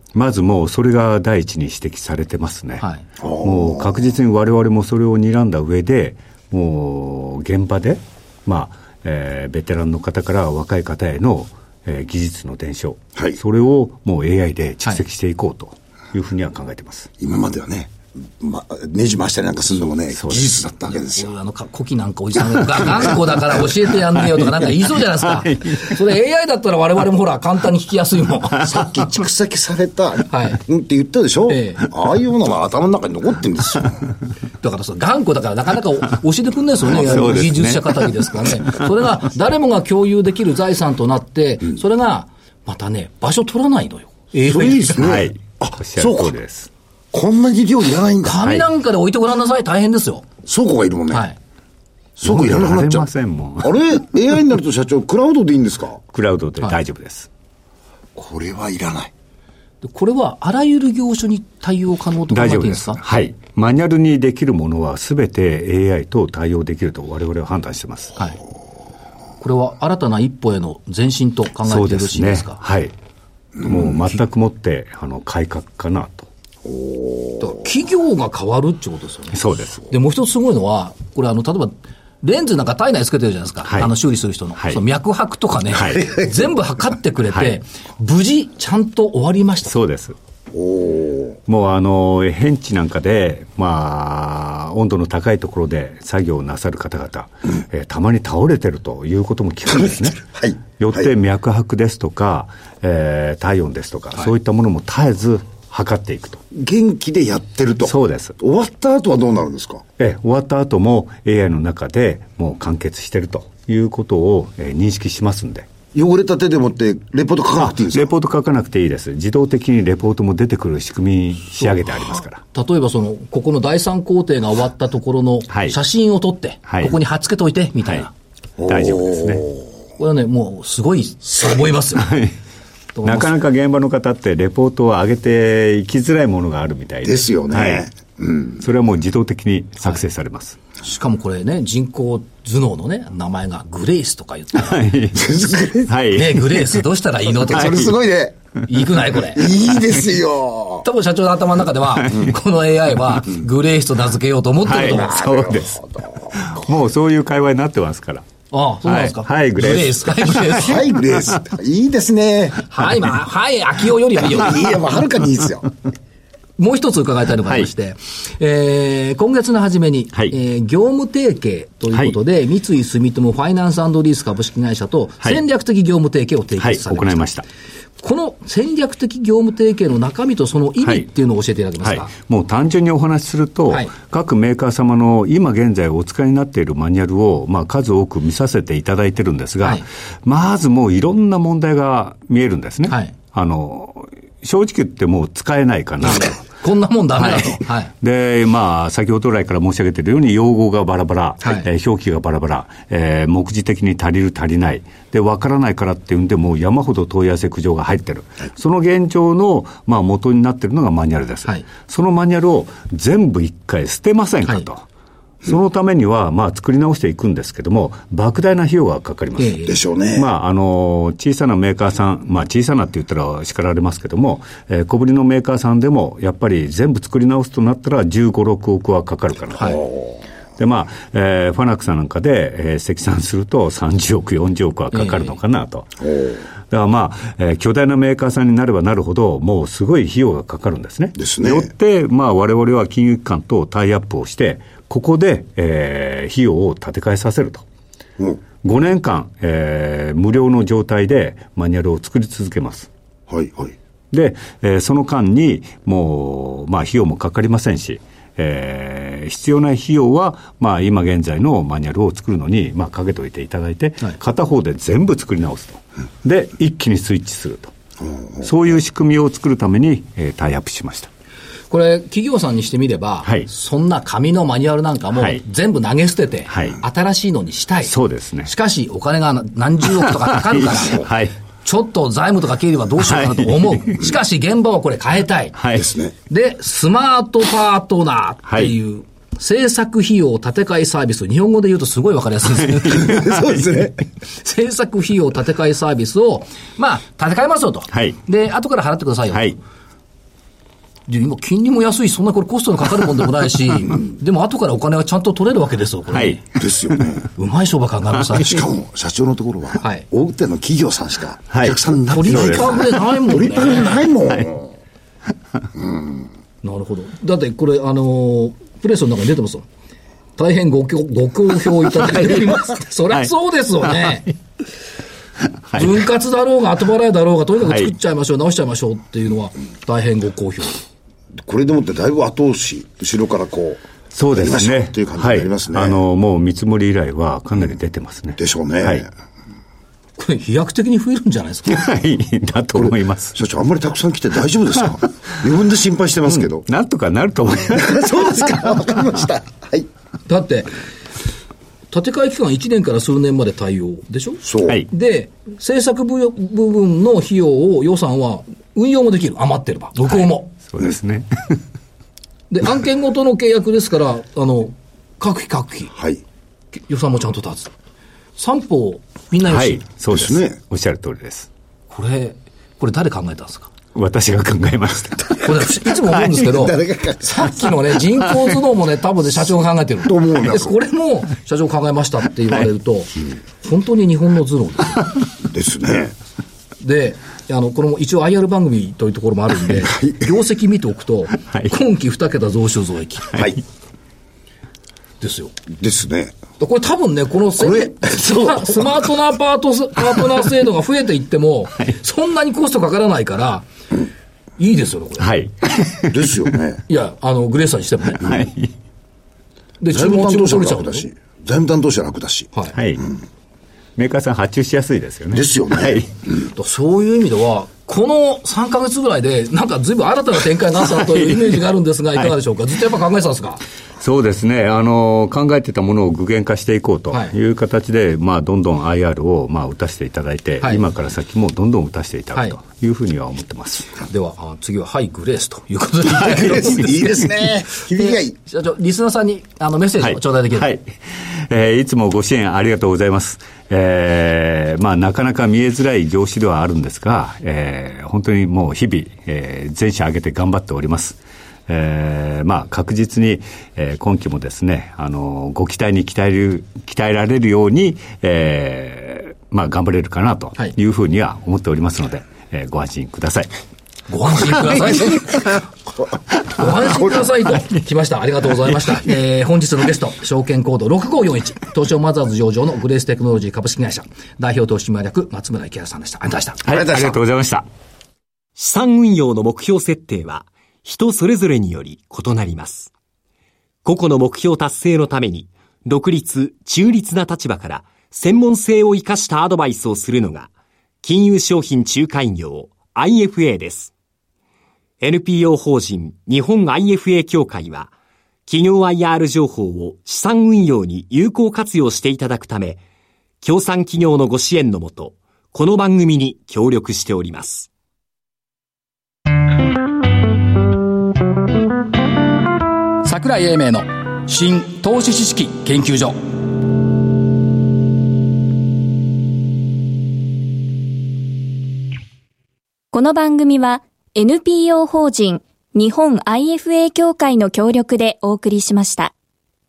まずもうそれが第一に指摘されてますね、はいもう確実に我々もそれを睨んだ上で、もう現場で、まあえーベテランの方から若い方への、えー技術の伝承、はいそれをもう AI で蓄積していこうというふうには考えてます。今まではね、ま、ネジ回したりなんかするのもね、技術だったわけですこういよ。うあの、か古希なんかおじさんが、が頑固だから教えてやんねえよとかなんか言いそうじゃないですか。それ AI だったら我々もほら、簡単に聞きやすいもん。さっき蓄積された、はいうんって言ったでしょ、ええああいうのが頭の中に残ってるんですよ。だからその頑固だからなかなかお教えてくんないですよね、そうですね技術者敵ですからね。それが誰もが共有できる財産となって、それがまたね、場所取らないのよ。それいいですね。はい、あおっ、しゃるそう通かり。です。こんなに量いらないんだ。紙なんかで置いてごらんなさい、大変ですよ。倉庫がいるもんね。はい。倉庫いらなくなっちゃ読んでられませんもんう。あれ ?AI になると社長、クラウドでいいんですかクラウドで大丈夫です。これはいらない。でこれはあらゆる業種に対応可能と考え大ていいん丈夫でですす。かはい。マニュアルにできるものは全て AI と対応できると我々は判断してます。はい。これは新たな一歩への前進と考えてよろしいですかはい。もう全くもって、あの、改革かなと。だから企業が変わるってことですよね。そうです。で、もう一つすごいのは、これあの、例えば、レンズなんか体内つけてるじゃないですか。はいあの、修理する人の。はいその脈拍とかね、はい 全部測ってくれて、はい無事、ちゃんと終わりました。そうです。もうあの、変地なんかで、まあ、まあ、温度の高いところで作業をなさる方々、えーたまに倒れてるということも聞くんですね。はいよって脈拍ですとか、えー体温ですとか、そういったものも絶えず測っていくと。元気でやってると。そうです終わった後はどうなるんですかえー終わった後も AI の中でもう完結してるということを、えー認識しますんで。汚れた手で持って、レポート書かなくていいんですレかポート書かなくていいです。自動的にレポートも出てくる仕組みに仕上げてありますから。例えばその、ここの第三工程が終わったところのはい写真を撮って、はいここに貼っつけといて、みたいな。大丈夫ですね。これはね、もうすごい、思いますよ。と思いなますかなか現場の方って、レポートを上げていきづらいものがあるみたいでですよねはいそれはもう自動的に作成されます。しかもこれね、人工頭脳のね、名前がグレイスとか言って、はい。は い。ね、グレイスどうしたらいいのって、それすごいね。いくないこ れ。いいですよ。多分社長の頭の中では、この AI はグレイスと名付けようと思ってると思う。はい、 そうです。もうそういう会話になってますから。ああ、そうなんですか。はいはいグレイスグレイス。はい、グレイス。はい、グレース。いいですね。はい、まあ、はい、秋夫よりはいいよ。いや、まあ、はるかにいいですよ。もう一つ伺いたいのがありまして、えー今月の初めに、はいえー業務提携ということで、三井住友ファイナンスリース株式会社とはい戦略的業務提携を提はい、出されました。行いました。この戦略的業務提携の中身とその意味っていうのを教えていただけますか。はい、もう単純にお話しすると、はい各メーカー様の今現在お使いになっているマニュアルを、まあ、数多く見させていただいてるんですが、はいまずもういろんな問題が見えるんですね。はいあの正直言ってもう使えないかなと。 こんなもんダメだと。はい。で、まあ、先ほど来から申し上げているように、用語がバラバラ、はいえー表記がバラバラ、えー目次的に足りる、足りない、で、わからないからっていうんで、もう山ほど問い合わせ苦情が入ってる、その現状の、まあ、元になってるのがマニュアルです。はいそのマニュアルを全部一回捨てませんかと。はそのためには、まあ、作り直していくんですけども、莫大な費用がかかります。ええ でしょうね。まあ、あの小さなメーカーさん、まあ、小さなって言ったら叱られますけども、えー小ぶりのメーカーさんでも、やっぱり全部作り直すとなったら、15、6億はかかるかなと。でまあえーファナックさんなんかで、えー積算すると30億、40億はかかるのかなと、だからまあ、えー巨大なメーカーさんになればなるほど、もうすごい費用がかかるんですね。ですねよって、まあ、我々は金融機関とタイアップをして、ここで、えー費用を立て替えさせると。うん5年間、えー無料の状態でマニュアルを作り続けます。はい、はい。で、えーその間に、もう、まあ、費用もかかりませんし、えー必要な費用は、まあ、今現在のマニュアルを作るのに、まあ、かけといていただいて、はい片方で全部作り直すと。で、一気にスイッチすると。そういう仕組みを作るために、えータイアップしました。これ、企業さんにしてみれば、はいそんな紙のマニュアルなんかもはい全部投げ捨てて、はい新しいのにしたい。そうですねしかし、お金が何十億とかかかるから、 はい。ちょっと財務とか経理はどうしようかなと思う。はいしかし、現場はこれ変えたい。はい。ですね。で、スマートパートナーっていう、制作費用立て替えサービス、日本語で言うとすごいわかりやすいですね。 そうですね。制作費用立て替えサービスを、まあ、立て替えますよと。はいで、後から払ってくださいよ。はい。で今、金利も安いし、そんなこれコストのかかるもんでもないし、でも後からお金はちゃんと取れるわけですよ、これ。はい。ですよね。うまい商売考えましたね。しかも、社長のところははい、大手の企業さんしか、おはい客さんになって取りない替えです。パークでないもんね。取り替えないもん。なるほど。だってこれ、あのープレスの中に出てますよ。大変ごきょ ご好評いただいております。そりゃそうですよね。はい分割だろうが後払いだろうが、とにかくはい作っちゃいましょう、直しちゃいましょうっていうのは、大変ご好評。これでもってだいぶ後押し、後ろからこう、そうでやりますしょね。という感じになりますね。はい、あの、もう見積もり以来はかなり出てますね。でしょうね。はい。 これ、飛躍的に増えるんじゃないですか。はい、だと思います。社長、あんまりたくさん来て大丈夫ですか自分で心配してますけど。なんとかなると思いま す。そうですか。わかりました。はい。だって、建て替え期間1年から数年まで対応でしょそう。はいで、制作部部分の費用を、予算は運用もできる。余ってれば。録音も。そうですね。で、案件ごとの契約ですから、あの、各費各費、はい。予算もちゃんと立つ。三方、みんなよし。はい、そうですですねおっしゃる通りです。これ、これ誰考えたんですか私が考えました。これ、いつも思うんですけど、誰が考えたさっきのね、人工頭脳もね、多分ね、社長が考えてる。と思うなでこれも、社長考えましたって言われると、本当に日本の頭脳ですね。ですね。で、あの、これも一応 IR 番組というところもあるんで、業績見ておくとはい、今期2桁増収増益。はい。ですよ。ですね。これ多分ね、このせこれスマスマートなパートス、パートナー制度が増えていっても、そんなにコストかからないから、いいですよね、こ れ。はい。ですよね。いや、あの、グレーさんにしてもね。はい。で、財注務文担注当文者取はれちゃう楽んだだしし。、財務担当者は楽だし。はい。はい。メーカーさん発注しやすいですよね。ですよねはい。とそういう意味では、この3か月ぐらいで、なんかずいぶん新たな展開になったなというイメージがあるんですが、いかがでしょうか、ずっとやっぱ考えてたんですか、そうですね、あの考えてたものを具現化していこうとはいいう形で、まあ、どんどん IR を、まあ、打たせていただいて、はい今から先もどんどん打たせていただくはというふうには思ってます。では、あ次は、はい、グレースということで、いいですね。響きがいい。社長、リスナーさんにあのメッセージ を頂戴できる、はい。はいえーいつもご支援ありがとうございます。えーまあ、なかなか見えづらい業種ではあるんですが、えー本当にもう日々、えー全社挙げて頑張っております。えーまあ、確実に、えー今期もですね、あの、ご期待に鍛える、鍛えられるように、えーまあ、頑張れるかなとはいいうふうには思っておりますので、えーご安心ください。ご安心ください。ご安心くださいと、来ました。ありがとうございました。えー、本日のゲスト、証券コード6541、東証マザーズ上場のグレーステクノロジー株式会社、代表投資戦略、松村幸原さんでした。ありがとうございました。はい、ありがとうございました。資産運用の目標設定は人それぞれにより異なります。個々の目標達成のために独立、中立な立場から専門性を生かしたアドバイスをするのが金融商品仲介業 IFA です。NPO 法人日本 IFA 協会は企業 IR 情報を資産運用に有効活用していただくため、協賛企業のご支援のもと、この番組に協力しております。桜井英明の新投資知識研究所この番組は NPO 法人日本 IFA 協会の協力でお送りしました。